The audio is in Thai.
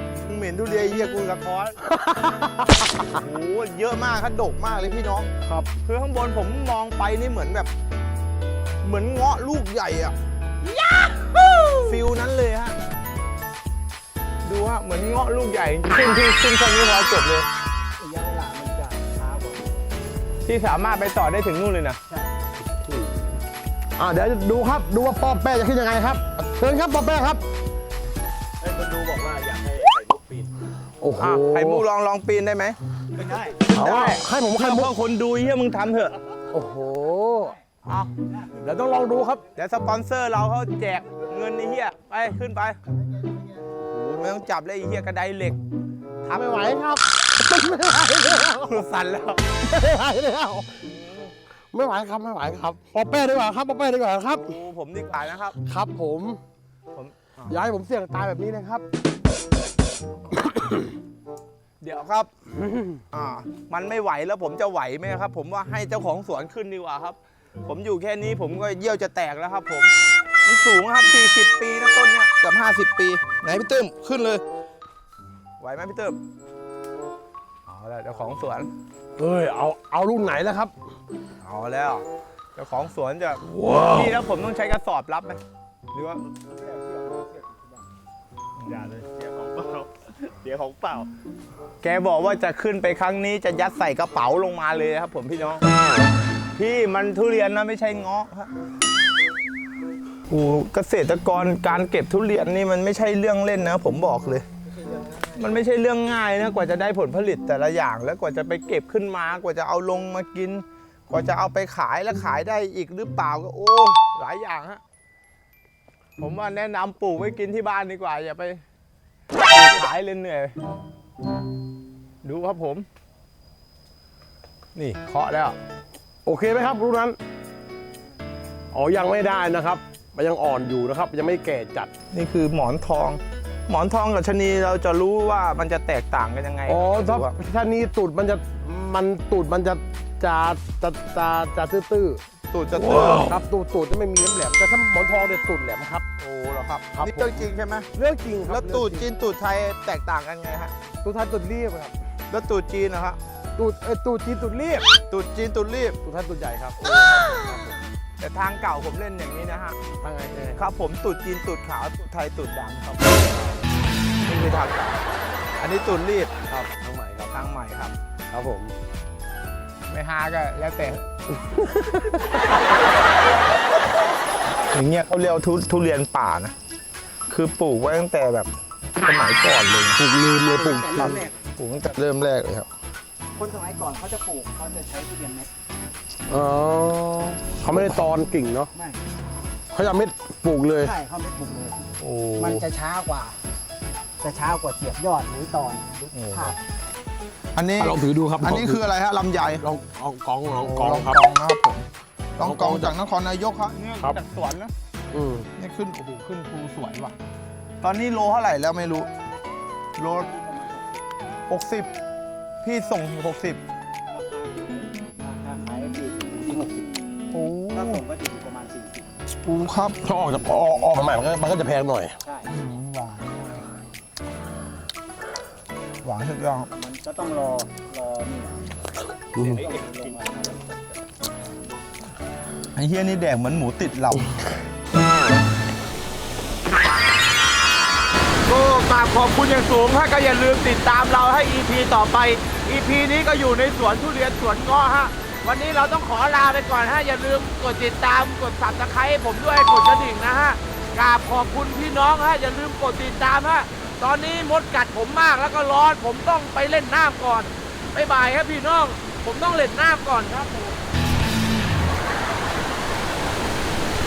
เหม็นทุเรียนเยี่ยกูกระท้อนโอ้โหเยอะมากครับดกมากเลยพี่น้องครับ คือข้างบนผมมองไปนี่เหมือนแบบ เหมือนเงาะลูกใหญ่อะฟิลนั้นเลยฮะดูฮะเหมือนเงาะลูกใหญ่ขึ้นที่ขึ้นแค่นี้พอจบเลยระยะเวลามันจะช้ากว่าที่สามารถไปต่อได้ถึงนู่นเลยนะอ่าเดี๋ยวดูครับดูว่าป้อแป้จะขึ้นยังไงครับเชิญครับป้อแป้ครับ โอ้โหอะไข่มุกลองลองปีนได้ไหมไม่ได้เอาอะให้ผมไข่มุกเพราะคนดูเฮียมึงทำเถอะ โอ้โหเอาเดี๋ยวต้องลองดูครับ เดี๋ยวสปอนเซอร์เราเขาแจกเงินไอ้เฮียไป ขึ้นไปโอ้โหไม่ต้องจับเลยไอ้เฮียกระไดเหล็กทำไม่ไหวครับไม่ไหวแล้วสั่นแล้ว ไม่ไหวแล้วไม่ไหวครับไม่ไหวครับป้อแป้ดีกว่าครับป้อแป้ดีกว่าครับ โอ้ผมดีกว่านะครับ ครับผมผม อย่าให้ผมเสี่ยงตายแบบนี้นะครับ เดี๋ยวครับ อ่า มันไม่ไหวแล้วผมจะไหวไหมครับ ผมว่าให้เจ้าของสวนขึ้นดีกว่าครับ ผมอยู่แค่นี้ผมก็เยี่ยวจะแตกแล้วครับ ผม มันสูงครับ 40 ปีนะต้นเนี่ยเกือบ50 ปี ไหนพี่ตึ้มขึ้นเลย ไหวไหมพี่ตึ้มเอาแล้วเจ้าของสวน เอ้ยเอาเอารุ่นไหนแล้วครับ เอาแล้ว เจ้าของสวนจะพี่แล้วผมต้องใช้กระสอบรับไหมหรือว่าอย่าเลย เสียของเปล่าเสียของเปล่า แกบอกว่าจะขึ้นไปครั้งนี้จะยัดใส่กระเป๋าลงมาเลยครับ ผมพี่น้อง พี่มันทุเรียนนะไม่ใช่เงาะครับโอ้เกษตรกรการเก็บทุเรียนนี่มันไม่ใช่เรื่องเล่นนะ ผมบอกเลย มันไม่ใช่เรื่องง่ายนะกว่าจะได้ผลผลิตแต่ละอย่าง แล้วกว่าจะไปเก็บขึ้นมากว่าจะเอาลงมากิน กว่าจะเอาไปขายแล้วขายได้อีกหรือเปล่าก็โอ้หลายอย่างฮะผมว่าแนะนำปลูกไว้กินที่บ้านดีกว่าอย่าไป ขายเลยเหนื่อย ดูครับผม นี่เคาะแล้ว โอเคไหมครับรุ่นนั้น อ๋อ ยังไม่ได้นะครับ มันยังอ่อนอยู่นะครับ ยังไม่แก่จัด นี่คือหมอนทอง หมอนทองกับชะนีเราจะรู้ว่ามันจะแตกต่างกันยังไงอ๋อถ้าดูว่าถ้านี้ตูดมันจะ มันตูดมันจะจะจะจะจะตื้อ ตูดจะตื้อๆครับตูดตูดจะไม่มีแหลมๆแต่ถ้าหมอนทองเนี่ยตูดแหลมครับ โอ้เหรอครับครับ นี่เรื่องจริงใช่ไหมเรื่องจริงครับแล้วตูดเรื่องจจีริงนตูดไทยแตกต่างกันไงฮะตูดไทยตูดเรียบครับแล้วตูดจีนนะครับตูดเออตูดจีนตูดเรียบตูดจีนตูดรีบตูดไทยตูดใหญ่ครับ แต่ทางเก่าผมเล่นอย่างนี้นะฮะทางไงยังไงครับผมตูดจีนตูดขาวตูดไทยตูดดำครับนี่คือทางเก่าอันนี้ตูดรีบครับทางใหม่ครับทางใหม่ครับ ครับผม ไม่ฮาก็แล้วแต่ อย่างเงี้ยเขาเรียกว่าทุทุเรียนป่านะ คือปลูกไว้ตั้งแต่แบบสมัยก่อนเลยปลูกลืมเลยปลูกแต่เริ่มแรกปลูกตั้งแต่เริ่มแรกเลยครับ คนสมัยก่อนเขาจะปลูกเขาจะใช้ทุเรียนเม็ดอ๋อเขาไม่ได้ตอนกิ่งเนาะไม่เขาจะไม่ปลูกเลย ใช่เขาไม่ปลูกเลย โอ้ มันจะช้ากว่า จะช้ากว่าเสียบยอดหรือตอนหรือภาพ อันนี้ลองถือดูครับอันนี้คืออะไรฮะลำไยลองลองกองลองกองครับลองนะครับผมลองกองจากนครนายกครับเนี่ยครับจากสวนนะอืมนี่ขึ้นโอ้โหขึ้นภูสวยว่ะ ตอนนี้โลเท่าไหร่แล้วไม่รู้โลหกสิบพี่ส่งหกสิบราคาขายปีที่หกสิบโอ้ถ้าส่งก็จะอยู่ประมาณสี่สิบโหครับถ้าออกจากออกออกใหม่ๆมันก็มันก็จะแพงหน่อยใช่หวานหวานสุดยอดมัน ก็ต้องรอรอนี่นะอืมลงมาไอ้เฮียนี่แดงเหมือนหมูติดเหล่า ก็กราบขอบคุณอย่างสูงถ้าก็อย่าลืมติดตามเราให้ EP ต่อไป EP นี้ก็อยู่ในสวนทุเรียนสวนเงาะฮะ วันนี้เราต้องขอลาไปก่อนฮะ อย่าลืมกดติดตามกดสับตะไคร้ผมด้วยกดกระดิ่งนะฮะกราบขอบคุณพี่น้องฮะ อย่าลืมกดติดตามฮะ ตอนนี้มดกัดผมมากแล้วก็ร้อน ผมต้องไปเล่นน้ำก่อนบายบายครับพี่น้อง ผมต้องเล่นน้ำก่อนครับผม